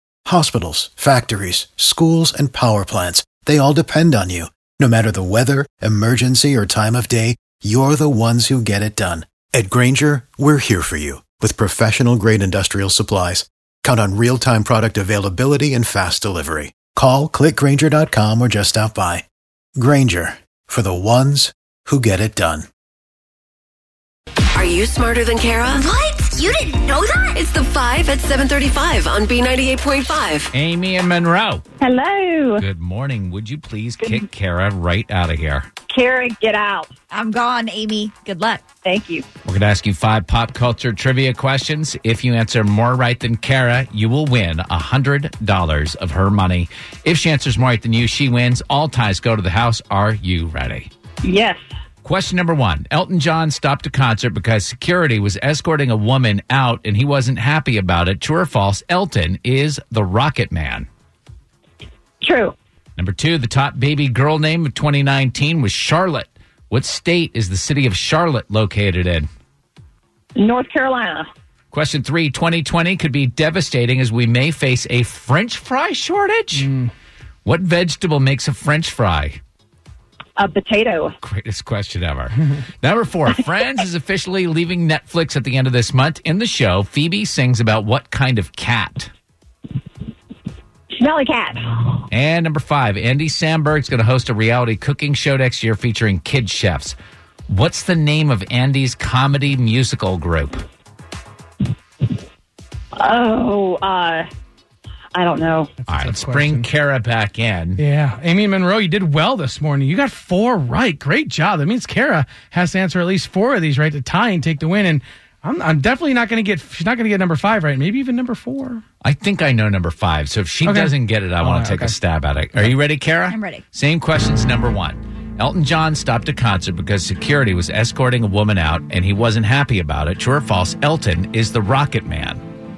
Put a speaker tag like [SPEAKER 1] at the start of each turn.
[SPEAKER 1] Hospitals, factories, schools, and power plants, they all depend on you. No matter the weather, emergency, or time of day, you're the ones who get it done. At Granger, we're here for you with professional grade industrial supplies. Count on real time product availability and fast delivery. Call clickgranger.com or just stop by. Granger for the ones who get it done.
[SPEAKER 2] Are you smarter than Kara?
[SPEAKER 3] What? You didn't know that?
[SPEAKER 2] It's the 5 at 735 on B98.5.
[SPEAKER 4] Amy and Monroe.
[SPEAKER 5] Hello.
[SPEAKER 4] Good morning. Would you please kick Kara right out of here?
[SPEAKER 5] Kara, get out.
[SPEAKER 3] I'm gone, Amy. Good luck.
[SPEAKER 5] Thank you.
[SPEAKER 4] We're going to ask you five pop culture trivia questions. If you answer more right than Kara, you will win $100 of her money. If she answers more right than you, she wins. All ties go to the house. Are you ready?
[SPEAKER 5] Yes.
[SPEAKER 4] Question number one Elton John stopped a concert because security was escorting a woman out and he wasn't happy about it. True or false? Elton is the Rocket Man.
[SPEAKER 5] True.
[SPEAKER 4] Number two, the top baby girl name of 2019 was Charlotte. What state is the city of Charlotte located in?
[SPEAKER 5] North Carolina.
[SPEAKER 4] Question three 2020 could be devastating as we may face a French fry shortage. What vegetable makes a French fry?
[SPEAKER 5] A potato.
[SPEAKER 4] Greatest question ever. Number four Friends is officially leaving Netflix at the end of this month. In the show, Phoebe sings about what kind of cat?
[SPEAKER 5] Smelly cat.
[SPEAKER 4] And number five, Andy Samberg's going to host a reality cooking show next year featuring kid chefs. What's the name of Andy's comedy musical group?
[SPEAKER 5] Oh, uh, I don't know.
[SPEAKER 4] All right, let's bring Kara back in.
[SPEAKER 6] Yeah, Amy Monroe, you did well this morning. You got four right. Great job. That means Kara has to answer at least four of these right to tie and take the win. And I'm, I'm definitely not going to get. She's not going to get number five right. Maybe even number four.
[SPEAKER 4] I think I know number five. So if she
[SPEAKER 6] Okay.
[SPEAKER 4] doesn't get it, I
[SPEAKER 6] All
[SPEAKER 4] want
[SPEAKER 6] right,
[SPEAKER 4] to take a
[SPEAKER 6] okay.
[SPEAKER 4] stab at it. Are you ready, Kara?
[SPEAKER 3] I'm ready.
[SPEAKER 4] Same questions, number one. Elton John stopped a concert because security was escorting a woman out and he wasn't happy about it. True or false, Elton is the Rocket Man.